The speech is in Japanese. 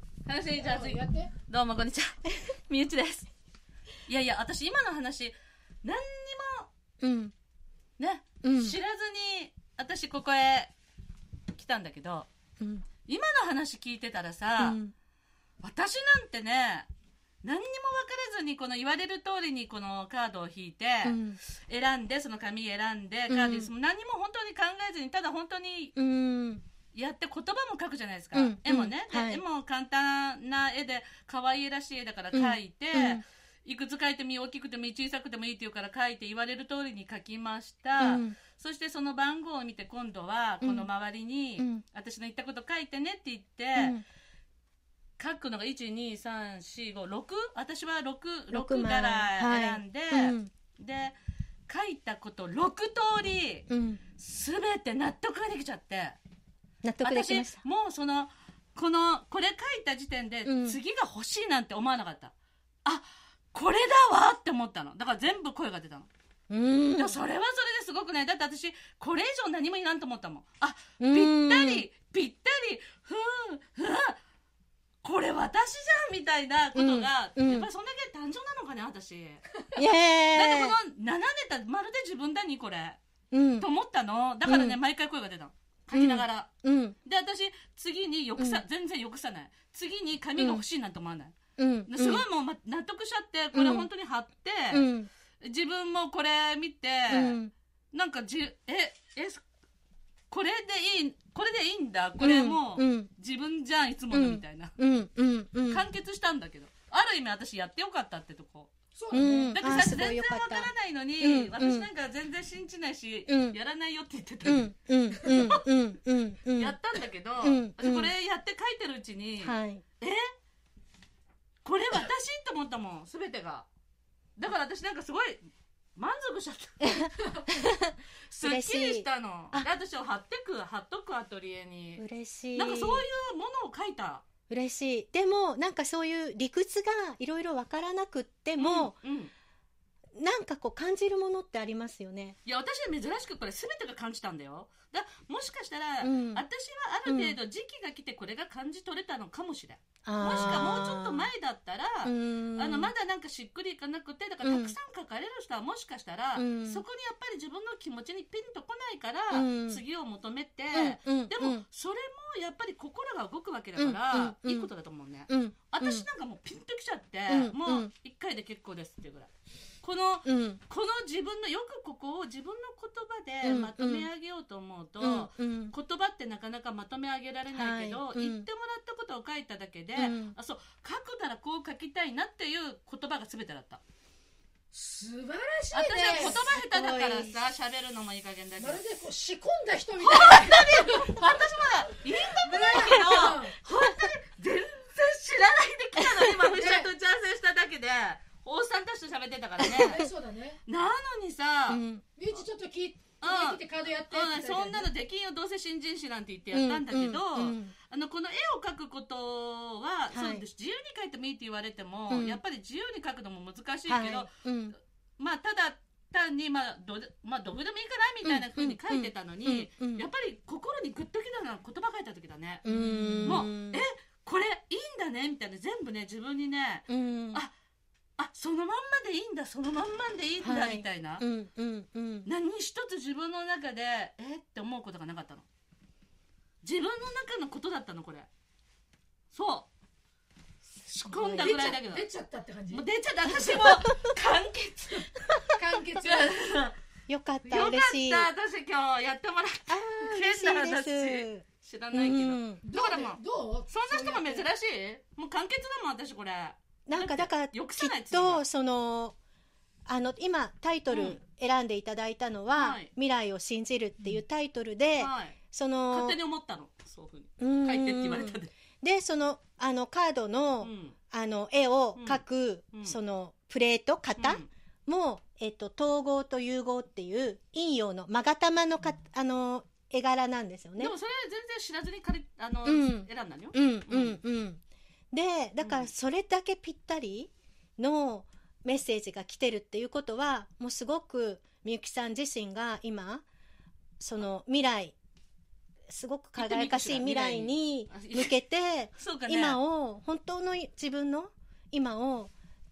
話じゃあ次。やって。どうもこんにちは。みゆちです。いやいや私今の話何にうん。もね、うん。知らずに私ここへ来たんだけどうん。今の話聞いてたらさ、うん。私なんてね何にも分からずにこの言われる通りにこのカードを引いて、うん。選んでその紙選んでカうん。ードに、何にも本当に考えずにただ本当にうん。やって言葉も書くじゃないですか、うん。絵もね、で絵も簡単な絵で可愛いらしい絵だから描いて、うん。いくつ描いてもいい大きくてもいい小さくてもいいって言うから描いて言われる通りに描きました、うん。そしてその番号を見て今度はこの周りに、うん。私の言ったこと書いてねって言って、うん書くのが12345私は 6, 六6枚。から選んで、うん。で書いたこと6通りうん。全て納得ができちゃって。納得でき私ました。もうそのこのこれ書いた時点で、うん。次が欲しいなんて思わなかった。あこれだわって思ったの。だから全部声が出たの、うん。それはそれですごくない。だって私これ以上何もいらんと思ったもん。あぴうん。ったりぴったりふうふうこれ私じゃんみたいなことが、うんうん。やっぱりそんだけ単純なのかね私。イだってエこの7ネタまるで自分だにこれ。うん。と思ったの。だからね、うん。毎回声が出たの。書きながら、うん。で私次によくさ、うん。全然よくさない。次に紙が欲しいなんて思わない、うん。すごいもう、ま、納得しちゃってこれ本当に貼って、うん。自分もこれ見て、うん。なんかじええこれでいいこれでいいんだ。これもう、うん。自分じゃんいつものみたいな、うんうんうん。完結したんだけどある意味私やってよかったってとこ。そうだね、うん。だって全然わからないのに、うん私なんか全然信じないし、うん。やらないよって言ってた、やったんだけど、うん。私これやって書いてるうちに、はい。え？これ私？って思ったもん全てが。だから私なんかすごい満足しちゃった。すっきりしたの。あ。で私を貼ってく貼っとくアトリエに。嬉しい。なんかそういうものを書いた。嬉しい。でもなんかそういう理屈がいろいろわからなくっても、うんうんなんかこう感じるものってありますよね。いや私は珍しくこれ全てが感じたんだよ。だもしかしたら、うん。私はある程度時期が来てこれが感じ取れたのかもしれん、ももしかもうちょっと前だったら、ああのまだなんかしっくりいかなくてだからたくさん書かれる人はもしかしたら、うん。そこにやっぱり自分の気持ちにピンとこないから、うん。次を求めて、でも、それもやっぱり心が動くわけだから、いいことだと思うね、うん。私なんかもうピンときちゃって、うん。もう一回で結構ですっていうぐらい。このうん。この自分のよくここを自分の言葉でうんまとめ上げようと思うと、うんうん言葉ってなかなかまとめ上げられないけど、はいうん。言ってもらったことを書いただけで、うん。あそう書くならこう書きたいなっていう言葉が全てだった。素晴らしい私はね言葉下手だからさ喋るのもいい加減だけど。まるでこう仕込んだ人みたいな。私まだ言いたくないけど本当に全然知らないで来たの今藤田と打ち合わせしただけで大さんたちと喋ってたからね。は いそうだね。なのにさ、うん。みゆちちょっと聞いてうんてカードやってうん、って言ったそんなのできんよ。どうせ新人誌なんて言ってやったんだけど、うんうん。あのこの絵を描くことは、はい。そうです自由に描いてもいいって言われても、うん。やっぱり自由に描くのも難しいけど、はい。うん。まあただ単にまあど,、まあ、どこでもいいかなみたいな風に書いてたのに、うん。うん。やっぱり心にグッときたのは言葉書いた時だね、うん。もうえねみたいな。全部ね自分にねうん。ああそのまんまでいいんだそのまんまでいいんだ、はい。みたいな、うんうんうん。何一つ自分の中でえって思うことがなかったの。自分の中のことだったのこれ。そう。仕込んだぐらいだけど。出ちゃったって感じ？もう出ちゃった。私も 完結。完結。よかったよかっ嬉しい。た私今日やってもらってあー嬉しいです知らないけど、うんだからもうどう？そんな人も珍しい？もう完結だもん私これ。なんかだからきっよくさないとそのあの今タイトルうん。選んでいただいたのははい「未来を信じる」っていうタイトルではい。その勝手に思ったの？そういうふうに。うん。書いてって言われたで。でそのあのカードの,、うん。あの絵を描く、うん。そのプレート型うん。も、えっと、統合と融合っていう陰陽の勾玉のかあの絵柄なんですよね。で。もそれ全然知らずに借りあの、うん。選んだのよ、うんうんうん。でだかうんらそれだけぴったりのメッセージが来てるっていうことはもうすごくみゆきさん自身が今その未来すごく輝かしい未来に向けて今を本当の自分の今を